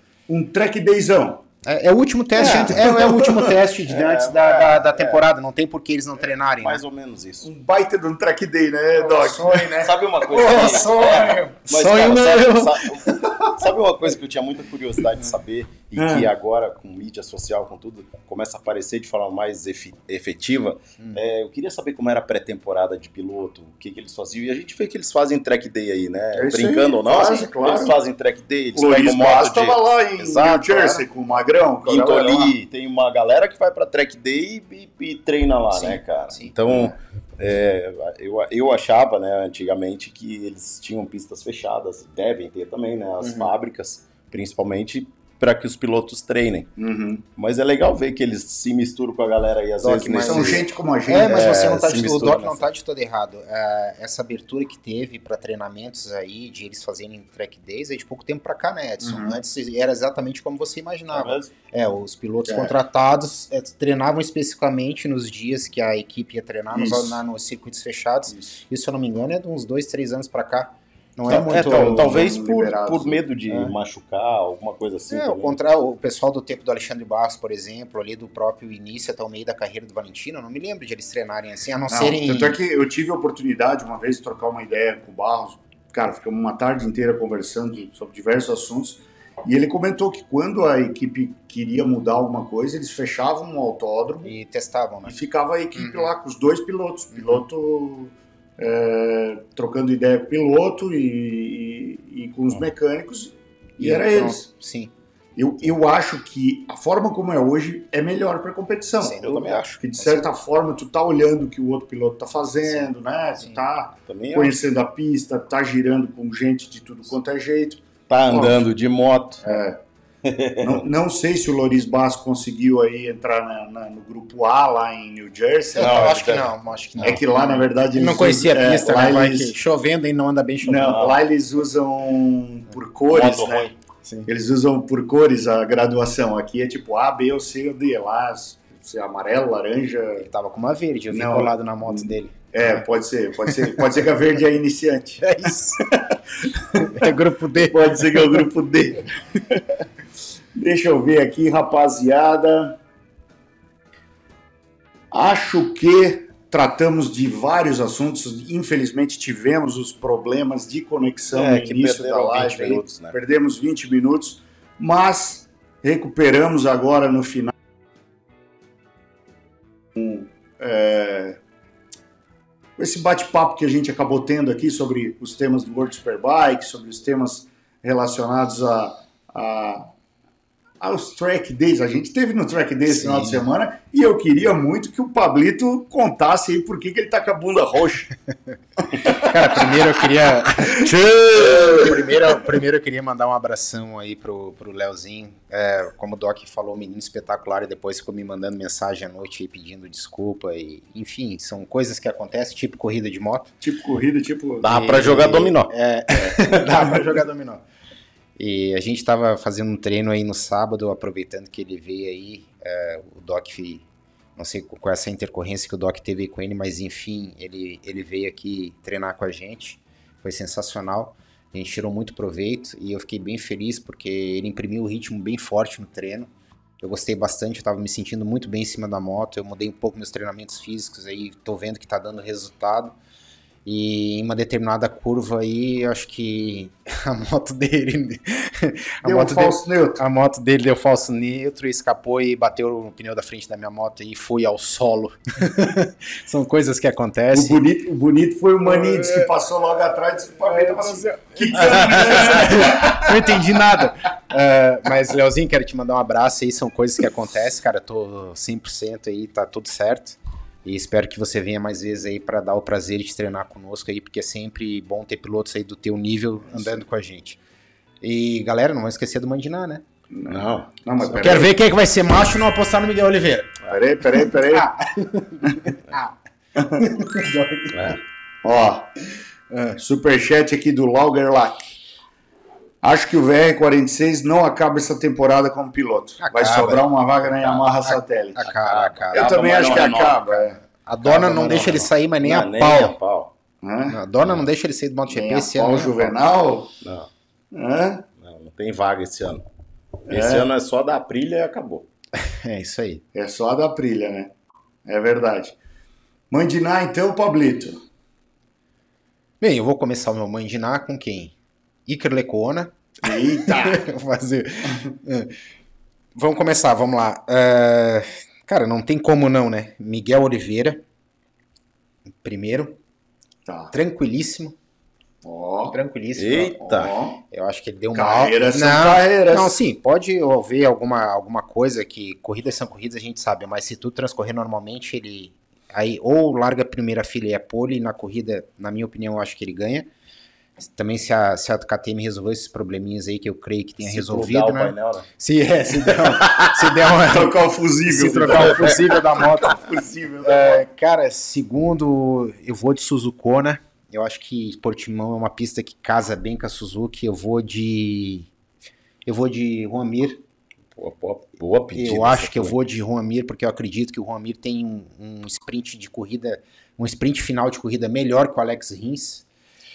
Um track dayzão. É, é o último teste, É. antes- é, é o último teste de É, antes da, é, da, da é. temporada, não tem por que eles não treinarem, né? Mais ou menos isso. Um baita de um track day, né, Doc? Sonho, né? Sabe uma coisa? Sonho! Mas, Sonho cara, meu! sabe, sabe- sabe uma coisa que eu tinha muita curiosidade de saber e Ah. que agora, com mídia social, com tudo, começa a aparecer de forma mais efetiva? Hum. É, eu queria saber como era a pré-temporada de piloto, o que, que eles faziam. E a gente vê que eles fazem track day aí, né? É Brincando aí, ou não, fazem, assim, claro. eles fazem track day, eles Luiz pegam moto Blas de... estava lá em Exato, New Jersey com o Magrão. com. Intoli, tem uma galera que vai pra track day e, e treina lá, Sim, né, cara? sim. Então, é, eu, eu achava, né, antigamente, que eles tinham pistas fechadas, devem ter também, né, as Uhum. fábricas, principalmente para que os pilotos treinem. Uhum. Mas é legal ver que eles se misturam com a galera aí, às Doc, vezes, mas nesse... São gente como a gente. É, mas É, você não tá se de, o Doc não nessa. tá de todo errado. É, essa abertura que teve para treinamentos aí, de eles fazerem track days, é de pouco tempo pra cá, né, Edson? Uhum. Antes era exatamente como você Não imaginava. é? É, os pilotos É. contratados é, treinavam especificamente nos dias que a equipe ia treinar nos, na- nos circuitos fechados. Isso. Isso, se eu não me engano, é de uns dois, três anos pra cá. Não é, É, muito. tal- talvez por, por né? medo de É. machucar, alguma coisa assim. É, o também. contrário, o pessoal do tempo do Alexandre Barros, por exemplo, ali do próprio início até o meio da carreira do Valentino, eu não me lembro de eles treinarem assim, a não, Não, serem. Tanto é que eu tive a oportunidade uma vez de trocar uma ideia com o Barros. Cara, ficamos uma tarde inteira conversando sobre diversos assuntos. E ele comentou que quando a equipe queria mudar alguma coisa, eles fechavam um autódromo E testavam, né? e ficava a equipe Uhum. lá com os dois pilotos. Piloto é, trocando ideia com o piloto e, e- e com os mecânicos, e, era pronto. eles. Sim. Eu, eu acho que a forma como é hoje é melhor para competição. Sem Eu também acho. Que de certa forma tu tá olhando o que o outro piloto tá fazendo, né? Tu Sim. tá Também acho. conhecendo a pista, tá girando com gente de tudo quanto é jeito. Tá andando de moto. Não, não sei se o Loris Basso conseguiu aí entrar na- na- no grupo A lá em New Jersey. Eu Não, acho que ele não, acho que não. É que lá, na verdade, Ele não eles conhecia usam- a é, pista, lá né? Eles- que chovendo e não anda bem chovendo. Não, lá eles usam por cores, né? Eles usam por cores a graduação. Aqui é tipo A, B ou C ou D. Lá, se é amarelo, laranja. Ele tava com uma verde, eu vi Não. colado na moto dele. É, pode ser. Pode ser, pode ser que a verde é iniciante. É isso. é grupo D. Pode ser que é o grupo D. Deixa eu ver aqui, rapaziada. Acho que tratamos de vários assuntos. Infelizmente tivemos os problemas de conexão É, no início da perderam 20 live. minutos, né? Perdemos 20 minutos, mas recuperamos agora no final. É, esse bate-papo que a gente acabou tendo aqui sobre os temas do World Superbike, sobre os temas relacionados a, a- aos track days. A gente teve no track days esse final de semana e eu queria muito que o Pablito contasse aí por que, que ele tá com a bunda roxa. Cara, primeiro eu queria. primeiro, primeiro eu queria mandar um abração aí pro, pro Leozinho. É, como o Doc falou, menino espetacular e depois ficou me mandando mensagem à noite aí pedindo desculpa. E, enfim, são coisas que acontecem, tipo corrida de moto. tipo corrida, tipo. Dá E- pra jogar dominó. É, dá pra jogar dominó. E a gente tava fazendo um treino aí no sábado, aproveitando que ele veio aí. é, o Doc, não sei qual é essa intercorrência que o Doc teve com ele, mas enfim, ele, ele veio aqui treinar com a gente. Foi sensacional. A gente tirou muito proveito e eu fiquei bem feliz porque ele imprimiu um ritmo bem forte no treino. Eu gostei bastante, eu tava me sentindo muito bem em cima da moto. Eu mudei um pouco meus treinamentos físicos aí, tô vendo que tá dando resultado. E em uma determinada curva aí, eu acho que a moto dele. A Deu um moto, dele, falso neutro. a moto dele deu falso neutro, escapou e bateu no pneu da frente da minha moto e foi ao solo. São coisas que O acontecem. bonito, o bonito foi o Manides que passou logo atrás e disse: "Pablito, tava assim, que não entendi nada. É, mas, Leozinho, quero te mandar um abraço aí. São coisas que acontecem, cara. Tô 100% aí, tá tudo certo. E espero que você venha mais vezes aí para dar o prazer de te treinar conosco aí, porque é sempre bom ter pilotos aí do teu nível andando com a gente. E, galera, não vamos esquecer do Mandiná, né? Não. Não, mas peraí, quero ver quem é que vai ser macho e não apostar no Miguel Oliveira. peraí, peraí, peraí. É. Ó, superchat aqui do Laugerlach. Acho que o VR46 não acaba essa temporada como piloto. Vai Acaba. sobrar uma vaga na Yamaha Satélite. Acaba, acaba. Eu também acho não que renova. acaba. é. A dona Acaba, não mas deixa não ele sair, mas nem Não, a nem pau. a pau. Hã? A dona não deixa ele sair do MotoGP esse ano. Paul né? Juvenal. Não, Hã? não, não tem vaga esse ano. Esse É. ano é só dar trilha e acabou. É isso aí. É só a da Prilha, né? É verdade. Mandiná, então, Pablito. Bem, eu vou começar o meu mandiná com quem? Iker Lecuona. Eita! Vou fazer. É. Vamos começar, vamos lá. É, Cara, não tem como não, né? Miguel Oliveira. Primeiro, Tá. tranquilíssimo. Ó. Tranquilíssimo. Eita! Ó. Eu acho que ele deu uma. Carreiras são não, carreiras. não, sim, pode haver alguma, alguma coisa que corridas são corridas, a gente sabe, mas se tudo transcorrer normalmente, ele aí ou larga a primeira fila e é pole, e na corrida, na minha opinião, eu acho que ele ganha. Também se a, se a KTM resolver esses probleminhas aí que eu creio que tenha Se resolvido, né? painel, né? Se, é, se der, um- se der uma, Trocar o fusível. se trocar o fusível da moto. fusível. É, cara, segundo, eu vou de Suzukona. Eu acho que Portimão é uma pista que casa bem com a Suzuki. Eu vou de. Eu vou de Juan Mir. Pô, pô, boa pedida. Eu acho que eu tua. vou de Juan Mir, porque eu acredito que o Juan Mir tem um, um sprint de corrida, um sprint final de corrida melhor que o Alex Rins.